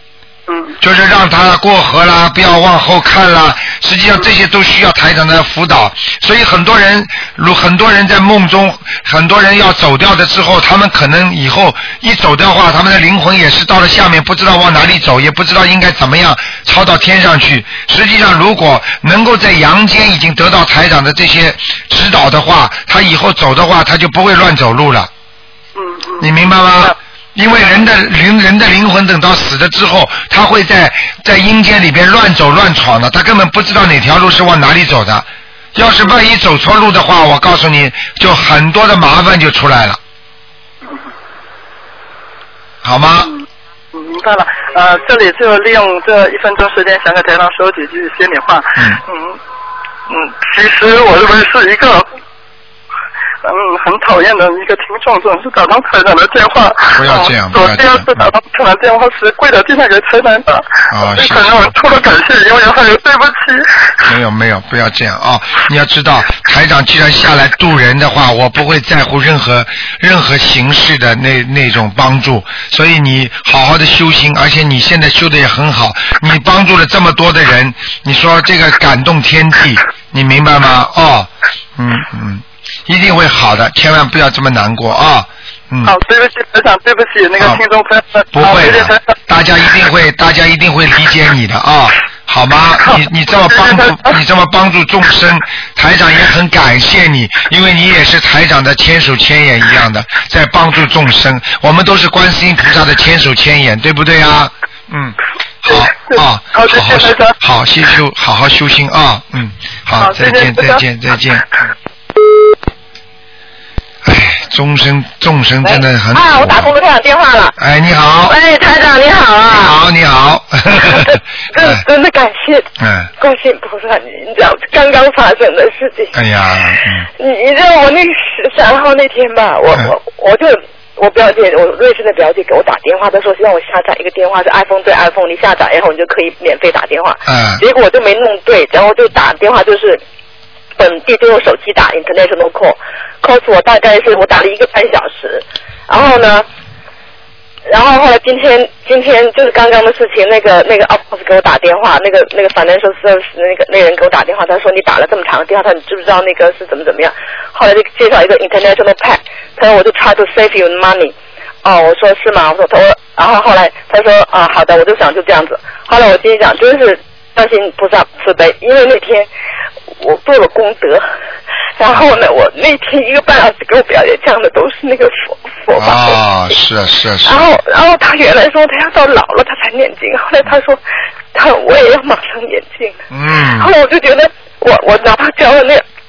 嗯。就是让他过河啦，不要往后看啦。实际上这些都需要台长的辅导，所以很多人，如很多人在梦中，很多人要走掉的之后，他们可能以后一走掉的话，他们的灵魂也是到了下面，不知道往哪里走，也不知道应该怎么样超到天上去。实际上，如果能够在阳间已经得到台长的这些指导的话，他以后走的话，他就不会乱走路了。你明白吗？因为人的灵人的灵魂等到死了之后，他会在在阴间里边乱走乱闯的，他根本不知道哪条路是往哪里走的。要是万一走错路的话，我告诉你就很多的麻烦就出来了，好吗？嗯明白了，呃，这里就利用这一分钟时间，想给台上说几句心里话。嗯嗯嗯，其实我认为是一个，嗯，很讨厌的一个听众，总是打通台长的电话。不要这样啊不要我这样第二次打通台长电话时，跪在地上给台长打。啊，对谢台长，我除了感谢以外，还有对不起。没有没有，不要这样啊！你要知道，台长既然下来渡人的话，我不会在乎任何任何形式的那那种帮助。所以你好好的修行，而且你现在修的也很好，你帮助了这么多的人，你说这个感动天地，你明白吗？哦，嗯嗯，一定会好的，千万不要这么难过啊、嗯。好，对不起，台长，对不起，那好个听众朋友们。不啊会谢谢台的长。，大家一定会，大家一定会理解你的啊，好吗？你你这么帮助，你这么帮助众生，台长也很感谢你，因为你也是台长的千手千眼一样的，在帮助众生。我们都是观世音菩萨的千手千眼，对不对啊？嗯，好啊，好好谢谢好修台长好修修，好好修心啊，嗯，好，好再谢谢见，台再长见，再见。嗯哎，众生众生真的很苦啊，我打通了台长电话了。哎，你好。喂，台长你好你好，啊！你 好。真哎真的嗯感谢嗯，观世音菩萨，你知道刚刚发生的事情。哎呀，嗯，你你知道我那个十三号那天吧，我嗯我我就我表姐，我瑞士的表姐给我打电话，她说希望我下载一个电话是 iPhone 对 iPhone，你下载以后你就可以免费打电话。嗯结果我就没弄对，然后就打电话就是本地就用手机打 international call，call 我大概是我打了一个半小时，然后呢。然后后来今天今天就是刚刚的事情，那个那个 office 给我打电话，那个那个 financial service 那个那人给我打电话，他说你打了这么长的电话，他说你知不知道那个是怎么怎么样？后来就介绍一个 international pack，他说我就 try to save you money。哦，我说是吗？我说他说，然后后来他说啊，好的，我就想就这样子。后来我心里想，真是相信菩萨慈悲，因为那天我做了功德， 然后呢，我那天一个半小时给我表姐讲的都是那个佛佛法。啊，是啊，是啊，是然啊，后，然后他原来说他要到老了他才念经，后来他说他我也要马上念经。后嗯，来我就觉得我我哪怕交了那